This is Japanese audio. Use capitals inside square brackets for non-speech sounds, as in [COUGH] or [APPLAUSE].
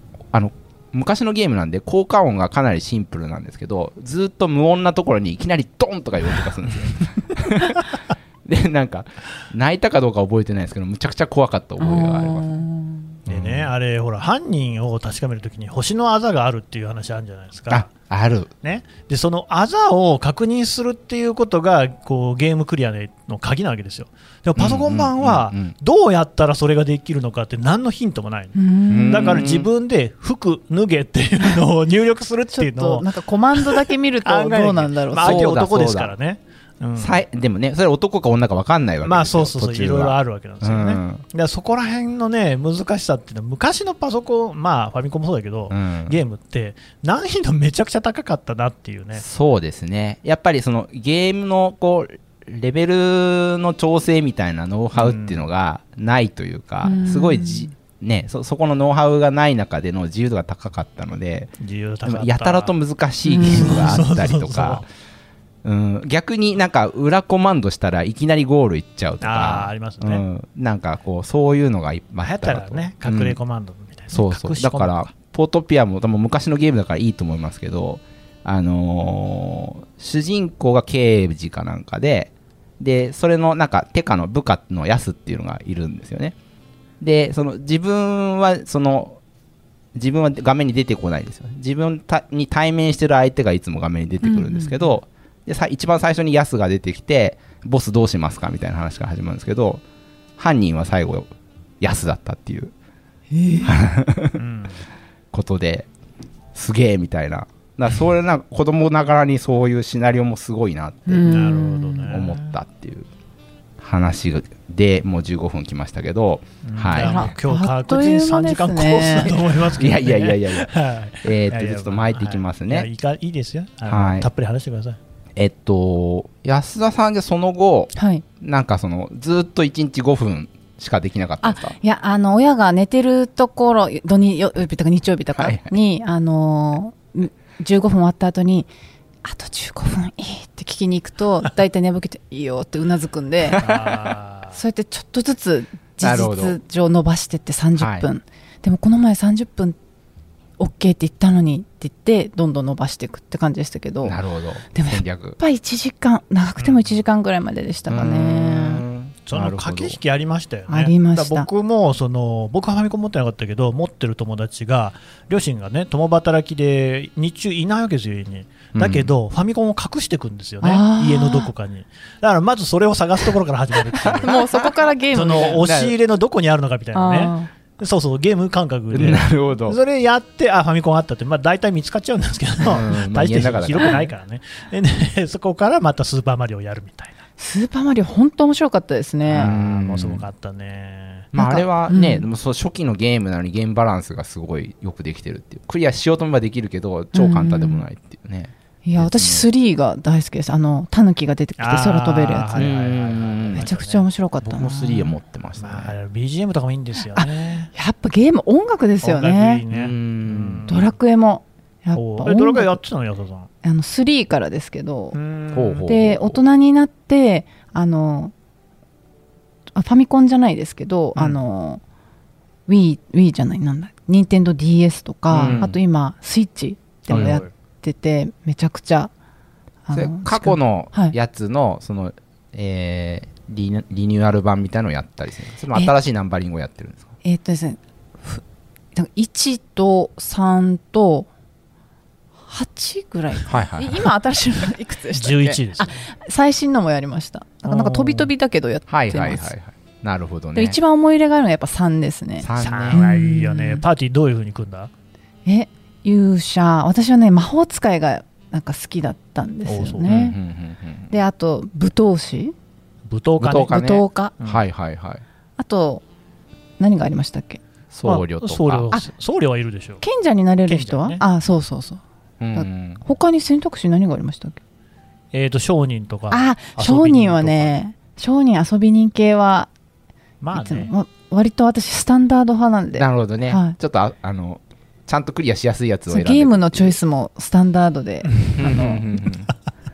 あの昔のゲームなんで効果音がかなりシンプルなんですけどずっと無音なところにいきなりドンとか言う音がするん [LAUGHS] ですよでなんか泣いたかどうか覚えてないですけどむちゃくちゃ怖かった覚えがありますでね、あれ、ほら、犯人を確かめるときに、星のあざがあるっていう話あるじゃないですか。ああるね、でそのあざを確認するっていうことがこうゲームクリアの鍵なわけですよ。でもパソコン版はうんうんうんうんどうやったらそれができるのかって何のヒントもないの、うんだから自分で服脱げっていうのを入力するっちていょっうのとをなんかコマンドだけ見 [LAUGHS] ると案外どうなんだろうまあ、相手そうだ男ですからね。うんさいでもねそれ男か女か分かんないわけまあですそようそうそう途い中ろいろはあるわけなんですよね。うだんからそこら辺のね難しさっていうのは昔のパソコンまあファミコンもそうだけど、うんゲームって難易度めちゃくちゃ高かったなっていうね。そうですねやっぱりそのゲームのこうレベルの調整みたいなノウハウっていうのがないというか、うんすごいじ、ね、そそこのノウハウがない中での自由度が高かったので自由で高かもったやたらと難しいゲームがあったりとかうん逆になんか裏コマンドしたらいきなりゴールいっちゃうとあーかありますねうん、なんかこうそういうのがいっぱいあ流行っったたならとね、うん隠れコマンドみたいな、そうそう隠しだコかマンドらポートピアも多分昔のゲームだからいいと思いますけどあのー主人公が刑事かなんかででそれのなんかテカの部下のヤスっていうのがいるんですよねでその自分はその自分は画面に出てこないんですよ自分たに対面してる相手がいつも画面に出てくるんですけど、でさ一番最初にヤスが出てきてボスどうしますかみたいな話が始まるんですけど犯人は最後ヤスだったっていううんことですげえみたいなだからそれなんか子供ながらにそういうシナリオもすごいなってなるほどね。思ったっていう話でもう15分きましたけど、うんはいいやもう今日あっ確という間実3時間コでーすスねだと思いますけいど、やね。いやいやいやい [LAUGHS] やはい。ええーっとちょっと巻いていきますね、いやいかいいですよ、あのはいたっぷり話してください。えっと安田さんじゃその後はいなんかそのずっと1日5分しかできなかったんですかいやあの親が寝てるところ土日曜日とか日曜日とかはいはいに、あのーん15分終わった後にあと15分いいって聞きに行くと大体寝ぼけていいよってうなずくんであーそうやってちょっとずつなる事ほど実上伸ばしてって30分、はでもこの前30分 OK って言ったのにって言ってどんどん伸ばしていくって感じでしたけどやっなるほど。でも戦略。ぱ1時間長くても1時間ぐらいまででしたかうねんそなのるほど駆け引きありましたよね。ありましただから僕もその僕はファミコン持ってなかったけど持ってる友達が両親がね共働きで日中いないわけですよ家に。だけ、ど、ファミコンを隠していくんですよねあー家のどこかに。だからまずそれを探すところから始めるっていう。もうそこからゲームそみたいなの押し入れのどこにあるのかみたいなね。あそうそうゲーム感覚うでん。なるほど。 [LAUGHS] それやって、あ、ファミコンあったって、まあ大体見つかっちゃうんですけど、んまあ大して家の中だからね広くないからね。でねそこからまたスーパーマリオをやるみたいスーパーマリオ本当面白かったですうね、んな。もうすごかったね。まあ、あなんかれはね、うんでもそう初期のゲームなのにゲームバランスがすごいよくできてるっていうクリアしようと思えばできるけど超簡単でもないっていうね、いや私3が大好きですあのタヌキが出てきて空飛べるやあーつはいはいはいはいめちゃくちゃ面白かったな僕も3は持ってましたね、まあ、BGM とかもいいんですよね。やっぱゲーム音楽ですよ音楽いねいうね。んドラクエもやっぱお音うえドラクエや楽ってたの、安田さん。あの3からですけど、ほうほうで大人になってあのあファミコンじゃないですけど、うんあの Wii, Wii じゃないなんだ任天堂 d s とか、うんあと今スイッチでもやっててめちゃくちゃあそれ過去のはいやつのその、えーリニリニューアル版みたいのをやったりするんですかそれも新しいナンバリングをやってるんですかえーっとですねふなんか1と3と8ぐらいはいはいえはい今新しいのいくつでしたっけ11ですあ最新のもやりましたなんかなんか飛び飛びだけどやってはまいす、はいはいはいなるほどでねも一番思い入れがあるのはやっぱ3ですね3 3ねはいいよねう。んパーティーどういうふうに組んだえ勇者私はね魔法使いがなんか好きだったんですおうそよううんうんね、うんうんであと舞踏士舞踏家舞踏家。ね舞ね踏家うんはいはいはいあと何がありましたっけ僧侶とまかあ僧あ侶僧侶はいるでしょう。賢者になれる人は、賢者あそうそうそううんうん他に選択肢何がありましたっけえっと、商人とか。あ遊び人とか商人はね商人遊び人系はまあいつも、ね。わ割と私スタンダード派なんでなるほどね、はいちょっとああのちゃんとクリアしやすいやつをそう選んでゲームのチョイスもスタンダードであの